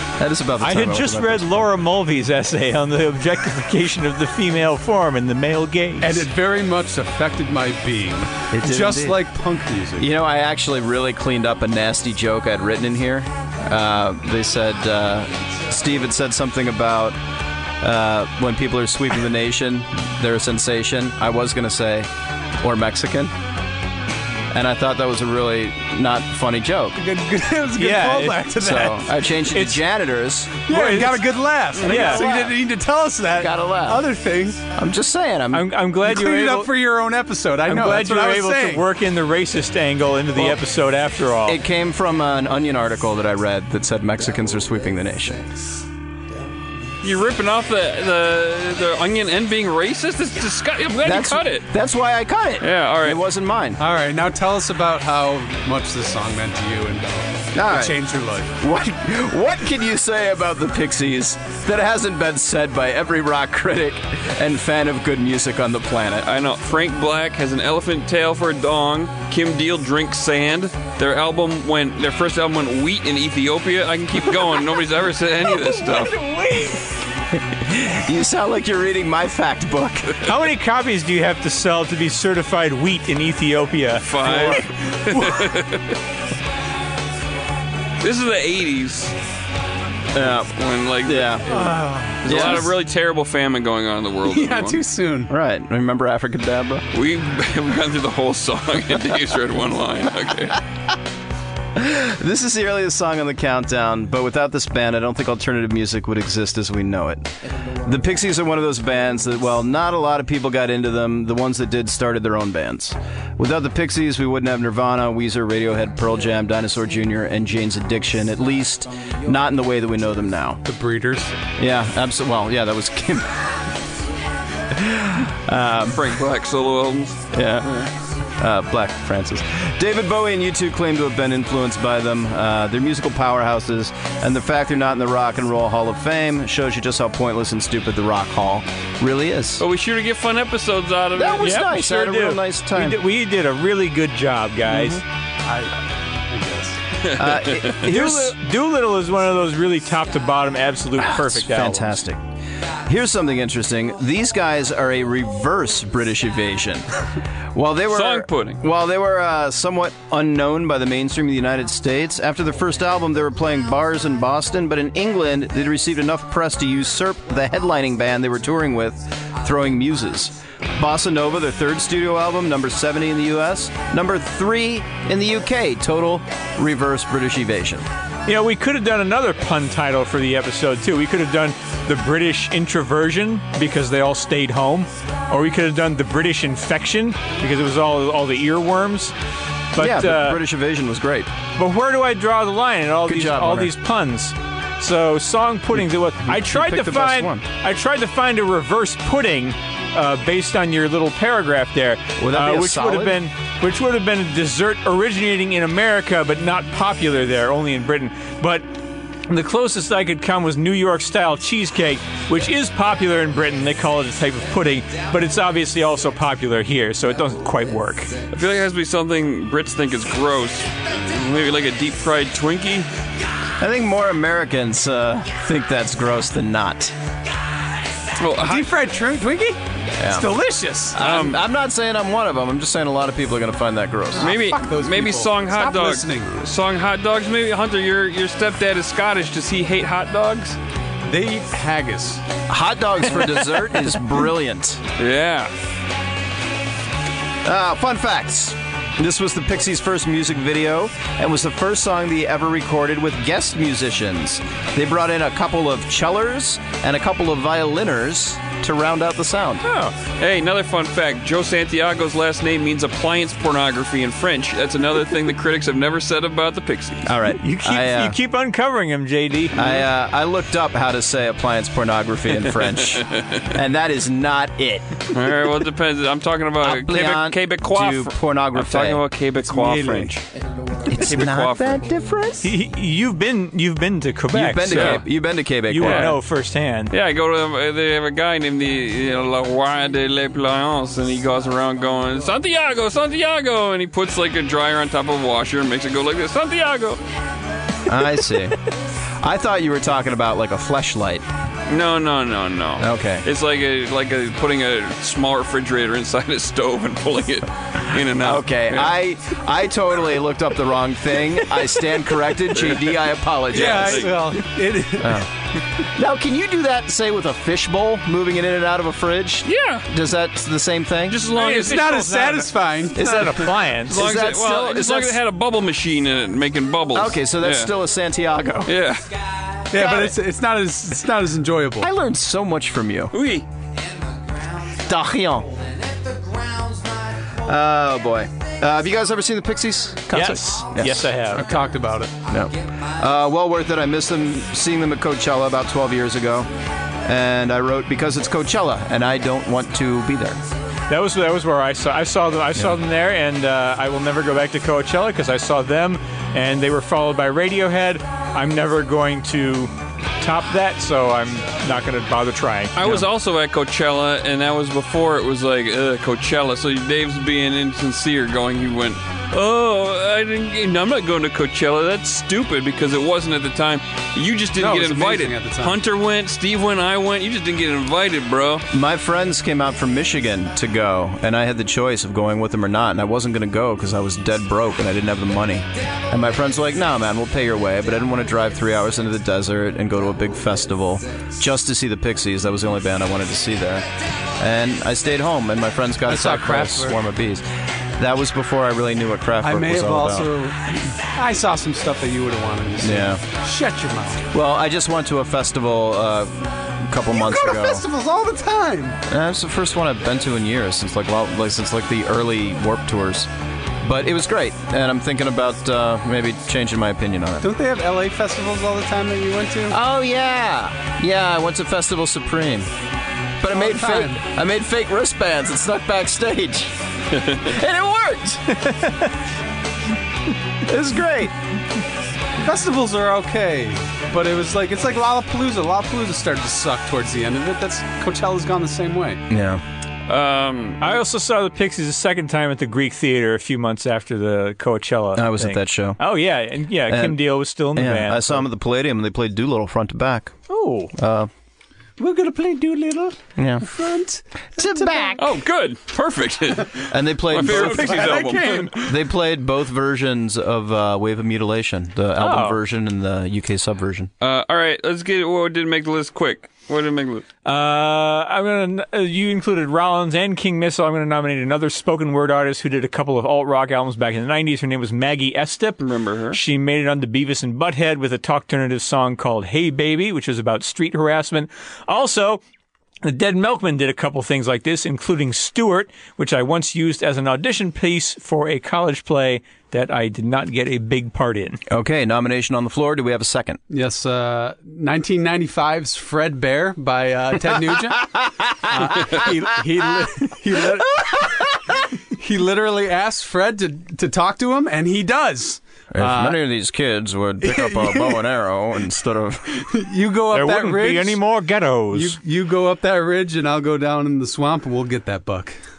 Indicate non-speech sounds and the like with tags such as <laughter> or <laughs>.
That is about the I time. had was just remembering. read Laura Mulvey's essay on the objectification of the female form and the male gaze. and it very much affected my being. It did just indeed. like punk music. <laughs> You know, I actually really cleaned up a nasty joke I'd written in here. Uh, they said, uh, Steve had said something about uh, when people are sweeping the nation, they're a sensation. I was going to say, or Mexican. and I thought that was a really not funny <laughs> joke. Good, good, it was a good Yeah, callback it- to that. So I changed it to janitors. Yeah, you got a good laugh. Yeah. So you didn't need to tell us that. Got a laugh. Other things. I'm just saying. I'm, I'm, glad you were cleaned it able. up for your own episode. I I'm know. glad that's you what were I was able saying. to work in the racist angle into the Well, episode after all. It came from an Onion article that I read that said Mexicans are sweeping the nation. You're ripping off the the, the onion and being racist. It's disgusting. I'm glad That's- you cut it. That's why I cut it. Yeah, all right. It wasn't mine. All right, now tell us about how much this song meant to you and it All right. changed your life. What what can you say about the Pixies that hasn't been said by every rock critic and fan of good music on the planet? I know. Frank Black has an elephant tail for a dong. Kim Deal drinks sand. Their album went. Their first album went wheat in Ethiopia. I can keep going. Nobody's ever said any of this stuff. You sound like you're reading my fact book. How many copies do you have to sell to be certified wheat in Ethiopia? Five. this is the '80s. Yeah. When like yeah, there's a lot of really terrible famine going on in the world. Yeah, everyone. too soon. right. Remember Africadabra? We <laughs> we've gone through the whole song and Dave's read one line. Okay. This is the earliest song on the countdown, but without this band, I don't think alternative music would exist as we know it. The Pixies are one of those bands that, while not a lot of people got into them, the ones that did started their own bands. Without the Pixies, we wouldn't have Nirvana, Weezer, Radiohead, Pearl Jam, Dinosaur Jr., and Jane's Addiction, at least not in the way that we know them now. The Breeders. Yeah, absolutely. Well, yeah, that was <laughs> Kim. Frank Black solo albums. Yeah. <laughs> Uh, Black Francis. David Bowie and U2 claim to have been influenced by them. Uh, they're musical powerhouses, and the fact they're not in the Rock and Roll Hall of Fame shows you just how pointless and stupid the Rock Hall really is. But we sure to get fun episodes out of That it. was Yep, nice. I sure had a do. real nice time. Mm-hmm. We did, we did a really good job, guys. Uh, it- here's- Doolittle, Doolittle is one of those really top to bottom, absolute perfect Ah, It's albums. fantastic. Here's something interesting. These guys are a reverse British <laughs> invasion. While they were Song pudding. While they were uh, somewhat unknown by the mainstream of the United States, after the first album, they were playing bars in Boston. But in England, they'd received enough press to usurp the headlining band they were touring with, Throwing Muses. Bossa Nova, their third studio album, number 70 in the U.S., number three in the U.K. Total reverse British evasion. You know, we could have done another pun title for the episode too. We could have done the British introversion because they all stayed home, or we could have done the British infection because it was all all the earworms. But yeah, but uh, British evasion was great. but where do I draw the line in all Good these job, all Hunter. these puns? So song puddings. It was. I tried to picked the best find. one. I tried to find a reverse pudding uh, based on your little paragraph there, Would that uh, be a which would have solid? been which would have been a dessert originating in America but not popular there, only in Britain. But the closest I could come was New York style cheesecake, which is popular in Britain. They call it a type of pudding, but it's obviously also popular here, so it doesn't quite work. I feel like it has to be something Brits think is gross. Maybe like a deep fried Twinkie. I think more Americans uh, think that's gross than not. Well, Deep I, fried tr- Twinkie? It's delicious. Um, I'm, I'm not saying I'm one of them. I'm just saying a lot of people are going to find that gross. maybe fuck those maybe people. song hot Stop dogs. listening. Song hot dogs. Maybe Hunter, your your stepdad is Scottish. Does he hate hot dogs? They eat haggis. Hot dogs <laughs> for dessert is brilliant. Yeah. Uh, fun facts. This was the Pixies' first music video and was the first song they ever recorded with guest musicians. They brought in a couple of cellars and a couple of violiners to round out the sound. Oh. Hey, another fun fact. Joe Santiago's last name means appliance pornography in French. That's another thing the critics have never said about the Pixies. All right. You keep I, uh, you keep uncovering him, JD. I, uh, I looked up how to say appliance pornography in <laughs> French, and that is not it. <laughs> All right, well, it depends. I'm talking about Quebec, Appliant Quebecois. du Fr- pornographe. I'm talking about Quebecois Really? French. It's Quebecois not French. that different. He- he- You've been you've been to Quebec. You've been to so Cape, you've been to Quebec. you would right? know firsthand. Yeah, I go to uh, they have a guy named the uh, Le Roi de Les Plaisance, and he goes around going Santiago, Santiago, and he puts like a dryer on top of a washer and makes it go like this, Santiago. I see. I thought you were talking about like a fleshlight. No, no, no, no. Okay. It's like a like a putting a small refrigerator inside a stove and pulling it in and out. Okay, Yeah. I I totally looked up the wrong thing. I stand corrected. GD, I apologize. well, it, now, can you do that, say, with a fishbowl, moving it in and out of a fridge? Yeah. Does that the same thing? Just as long Is as that As long Is as, that it, well, still- as is long that as it had a bubble machine in it making bubbles. Okay, so that's Yeah. still a Santiago. Yeah. Yeah, but it's it's not as it's not as enjoyable. I learned so much from you. Oui. Darion. Oh boy. Uh, have you guys ever seen the Pixies? concert? Yes. Yes, I have. I've talked about it. No. Uh, well worth it. I missed them, seeing them at Coachella about 12 years ago, and I wrote because it's Coachella and I don't want to be there. That was that was where I saw I saw them I saw them there, and uh, I will never go back to Coachella because I saw them, and they were followed by Radiohead. I'm never going to top that, so I'm not going to bother trying. I was also at Coachella, and that was before it was like Ugh, Coachella. So Dave's being insincere, going, he went, "Oh, I didn't. I'm not going to Coachella. That's stupid because it wasn't at the time. You just didn't No, it get was invited. amazing at the time. Hunter went, Steve went, I went. You just didn't get invited, bro. My friends came out from Michigan to go, and I had the choice of going with them or not, and I wasn't going to go because I was dead broke and I didn't have the money. And my friends were like, nah, man, we'll pay your way, but I didn't want to drive three hours into the desert and go to a big festival just to see the Pixies. That was the only band I wanted to see there. And I stayed home, and my friends got I saw attacked by a Kraftwerk. swarm of bees. That was before I really knew what Kraftwerk I may was have all about. also I saw some stuff that you would have wanted to see. Yeah. Shut your mouth. Well, I just went to a festival uh, a couple months Go to ago. festivals all the time. That's Uh, the first one I've been to in years since like, well, like since like the early Warp tours, but it was great, and I'm thinking about uh, maybe changing my opinion on it. Don't they have LA festivals all the time that you went to? <laughs> Oh yeah, yeah. I went to Festival Supreme, but I made fake time. I made fake wristbands and snuck <laughs> backstage, and it worked. it was great. Festivals are okay, but it was like it's like Lollapalooza. Lollapalooza started to suck towards the end of it. That's Coachella's gone the same way. Yeah. Um, I also saw the Pixies a second time at the Greek Theater a few months after the Coachella. I was thing. at that show. Oh yeah, and yeah, Kim And- Deal was still in the yeah, band. I saw them at the Palladium, and they played Doolittle front to back. Oh, Uh, We're gonna play Doolittle yeah. front to, back. Oh, good, perfect. <laughs> And they played My favorite both- Pixies Glad I album. came. They played both versions of uh, Wave of Mutilation, the album Oh. version and the UK sub version. uh, all right, let's get. What didn't make the list? Quick. What didn't make the list? Uh, I'm gonna. Uh, you included Rollins and King Missile. I'm gonna nominate another spoken word artist who did a couple of alt rock albums back in the '90s. Her name was Maggie Estep. Remember her? She made it onto Beavis and Butthead with a talkative song called "Hey Baby," which is about street harassment. Also. The Dead Milkmen did a couple things like this, including Stewart, which I once used as an audition piece for a college play that I did not get a big part in. Okay, nomination on the floor. Do we have a second? Yes, uh, 1995's Fred Bear by uh, Ted <laughs> Nugent. Uh, he, he, li- he, <laughs> lit- he literally asks Fred to, to talk to him, and he does. If Uh, many of these kids would pick up <laughs> a bow and arrow instead of you go up There that wouldn't ridge. be any more you, ghettos. you go up that ridge, and I'll go down in the swamp, and we'll get that buck.